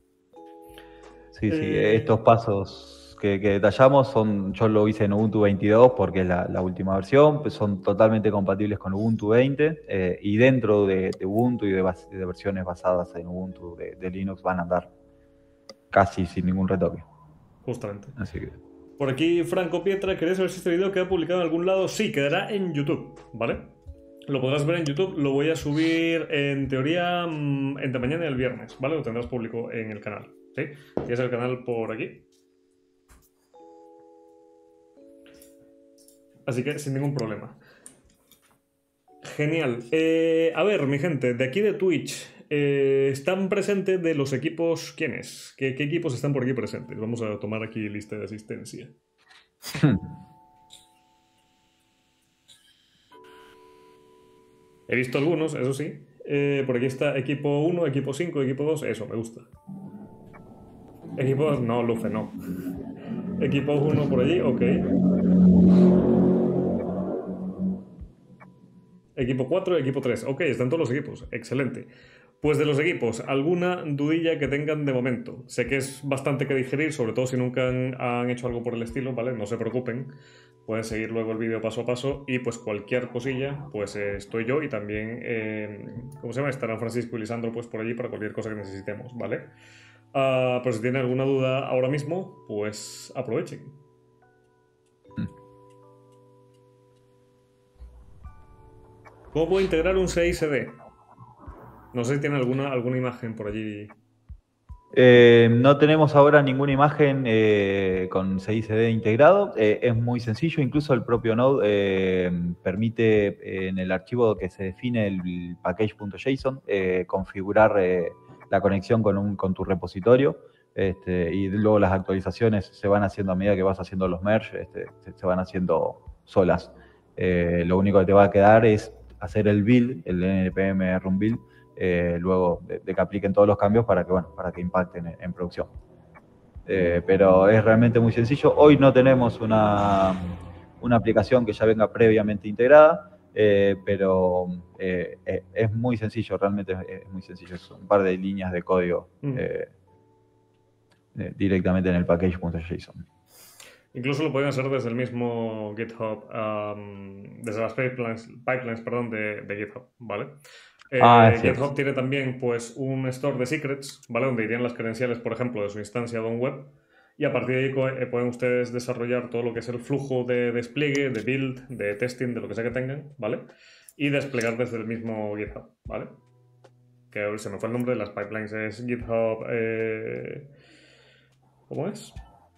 Sí, sí, eh, estos pasos que, detallamos son, yo lo hice en Ubuntu 22 porque es la, última versión, pues son totalmente compatibles con Ubuntu 20 eh, y dentro de, Ubuntu y de, versiones basadas en Ubuntu de, Linux van a andar casi sin ningún retoque. Justamente. Así que... Por aquí, Franco Pietra, ¿querés ver si este video queda publicado en algún lado? Sí, quedará en YouTube, ¿vale? Lo podrás ver en YouTube, lo voy a subir en teoría mm, entre mañana y el viernes, ¿vale? Lo tendrás público en el canal. ¿Sí? Tienes el canal por aquí. Así que sin ningún problema. Genial. Eh, a ver, mi gente, de aquí de Twitch, eh, ¿están presentes de los equipos quiénes? ¿Qué, equipos están por aquí presentes? Vamos a tomar aquí lista de asistencia. He visto algunos, eso sí. Eh, por aquí está equipo 1, equipo 5, equipo 2. Eso, me gusta. Equipos, no, Lufe, no. Equipos 1 por allí, ok. Equipo 4, equipo 3. Ok, están todos los equipos. Excelente. Pues de los equipos, ¿alguna dudilla que tengan de momento? Sé que es bastante que digerir, sobre todo si nunca han, hecho algo por el estilo, ¿vale? No se preocupen, pueden seguir luego el vídeo paso a paso y pues cualquier cosilla, pues eh, estoy yo y también, eh, ¿cómo se llama? Estarán Francisco y Lisandro pues por allí para cualquier cosa que necesitemos, ¿vale? Uh, pues si tienen alguna duda ahora mismo, pues aprovechen. ¿Cómo puedo integrar un CICD? No sé si tiene alguna, alguna imagen por allí. Eh, no tenemos ahora ninguna imagen eh, con CICD integrado. Eh, es muy sencillo, incluso el propio Node permite en el archivo que se define el package.json configurar la conexión con, un, con tu repositorio. Este, y luego las actualizaciones se van haciendo a medida que vas haciendo los merge, este, se van haciendo solas. lo único que te va a quedar es hacer el build, el npm run build, eh, luego de, que apliquen todos los cambios para que, bueno, para que impacten en, producción. Eh, pero es realmente muy sencillo. Hoy no tenemos una, una aplicación que ya venga previamente integrada, eh, pero es muy sencillo, realmente es, muy sencillo. Es un par de líneas de código mm. directamente en el package.json. Incluso lo pueden hacer desde el mismo GitHub, desde las pipelines, pipelines perdón, de, de GitHub, ¿vale? Ah, eh, GitHub tiene también pues, un store de secrets, ¿vale? Donde irían las credenciales, por ejemplo, de su instancia DOM web. Y a partir de ahí eh, pueden ustedes desarrollar todo lo que es el flujo de despliegue, de build, de testing, de lo que sea que tengan, ¿vale? Y desplegar desde el mismo GitHub, ¿vale? Que se me fue el nombre de las pipelines, es GitHub... Eh, ¿Cómo es?